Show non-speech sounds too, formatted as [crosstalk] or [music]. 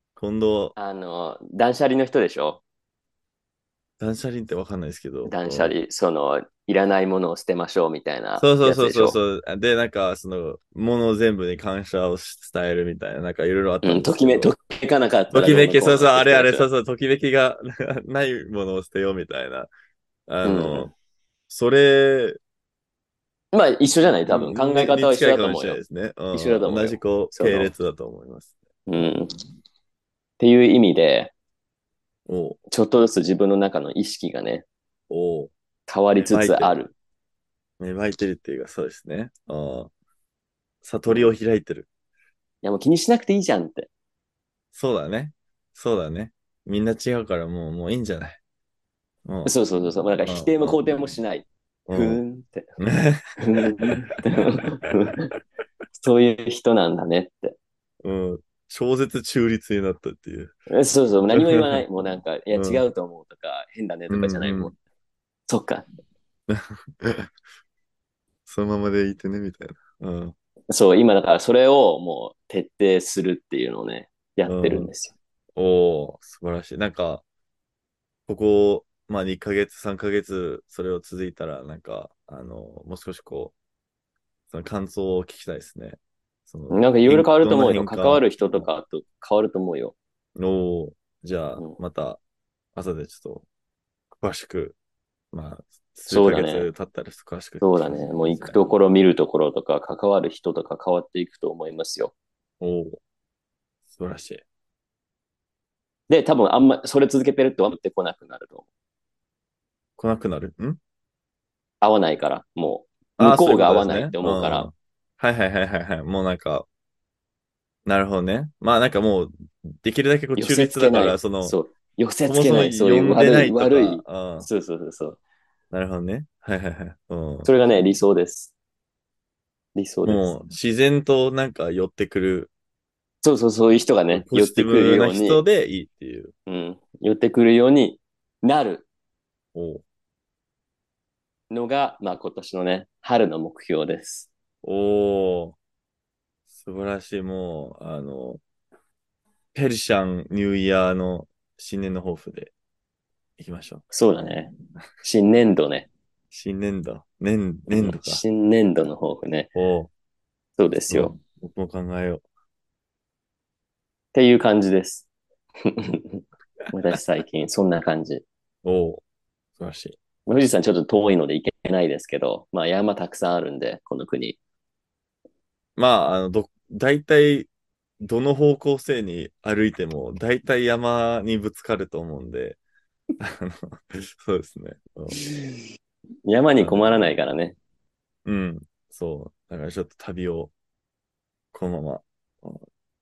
近藤、あの、断捨離の人でしょ断捨離ってわかんないですけど。断捨離、その、いらないものを捨てましょうみたいなやつそでうしょ。そうそうそうそう。で、なんか、その、もの全部に感謝を伝えるみたいな、なんかいろいろあったうんん、ですとけどきめ、ときめかなかったとらきめき、どそうのそう、あれあれ、こそうのそう、ときめきが [laughs] ないものを捨てようみたいな。あの、うそれ、まあ、一緒じゃない多分。考え方はに一近緒いだかとも思しうれないよで。すね。うん一緒だと思うよ同じこう、その系列だと思います。うん。っていう意味で、おうちょっとずつ自分の中の意識がね、おう変わりつつある。芽生えてるっていうか、そうですね。うん悟りを開いてる。いや、もう気にしなくていいじゃんって。そうだね。そうだね。みんな違うから、もう、もういいんじゃない。もそうそうそうそう。なんか否定も肯定もしない。うふんーんって。ねふーんってそういう人なんだねって。うん。超絶中立になったって [laughs] いう。えそうそう、何も言 [laughs] わない。もうなんか、いや、うん違うと思うとか、変だねとかじゃない、うんうんもう。そっか。そのままでいてね、みたいな。うん。そう、今だからそれをもう徹底するっていうのをね、やってるんですよ。おお、素晴らしい。なんか、ここ、まあ2ヶ月、3ヶ月、それを続いたら、なんか、あの、もう少しこう、その感想を聞きたいですね。その、なんかいろいろ変わると思うよ。どんな変化関わる人とかと変わると思うよ。おお、じゃあうん、また、朝でちょっと、詳しく、まあ、数そうヶだね月経ったら詳しく聞きたいそうですだね。もう行くところ見るところとか、関わる人とか変わっていくと思いますよ。おお、素晴らしい。で、多分あんま、それ続けてると思ってこなくなると思う。来なくなるん合わないから、もう。あ向あそこういううこがと合でわすないねって思うから。んはいはいはいはいはい。もうなんか、なるほどね。まあなんかもう、できるだけこう寄中せ立つけだかない。ら、その、そう。寄せそつもけそもない。そうい呼うんで悪ないい、とか。悪い。うんそうそうそうそう。なるほどね。はいはいはい。うんそれがね、理想です。理想です。もう、自然となんか寄ってくる、そうそう、そういう人がね、ポ [laughs] 寄っジテてィくるブよなうに、人でいいっていう。うん、寄ってくるようになるおうのが、まあ今年のね、春の目標です。おー素晴らしい。もう、あの、ペルシャンニューイヤーの新年の抱負で行きましょう。そうだね。新年度ね。新年度。年、年度か。新年度の抱負ね。おうそうですよ。っうん。僕も考えよていう感じです。 [laughs] 私最近そんな感じ。う。おお、素晴らしい。富士山ちょっと遠いので行けないですけど、まあ山たくさんあるんで、この国。まあ、あの、ど、大体、どの方向性に歩いても、大体山にぶつかると思うんで、あの、そうですね。山に困らないからね。うん、うんそう。だからちょっと旅を、このまま、行っ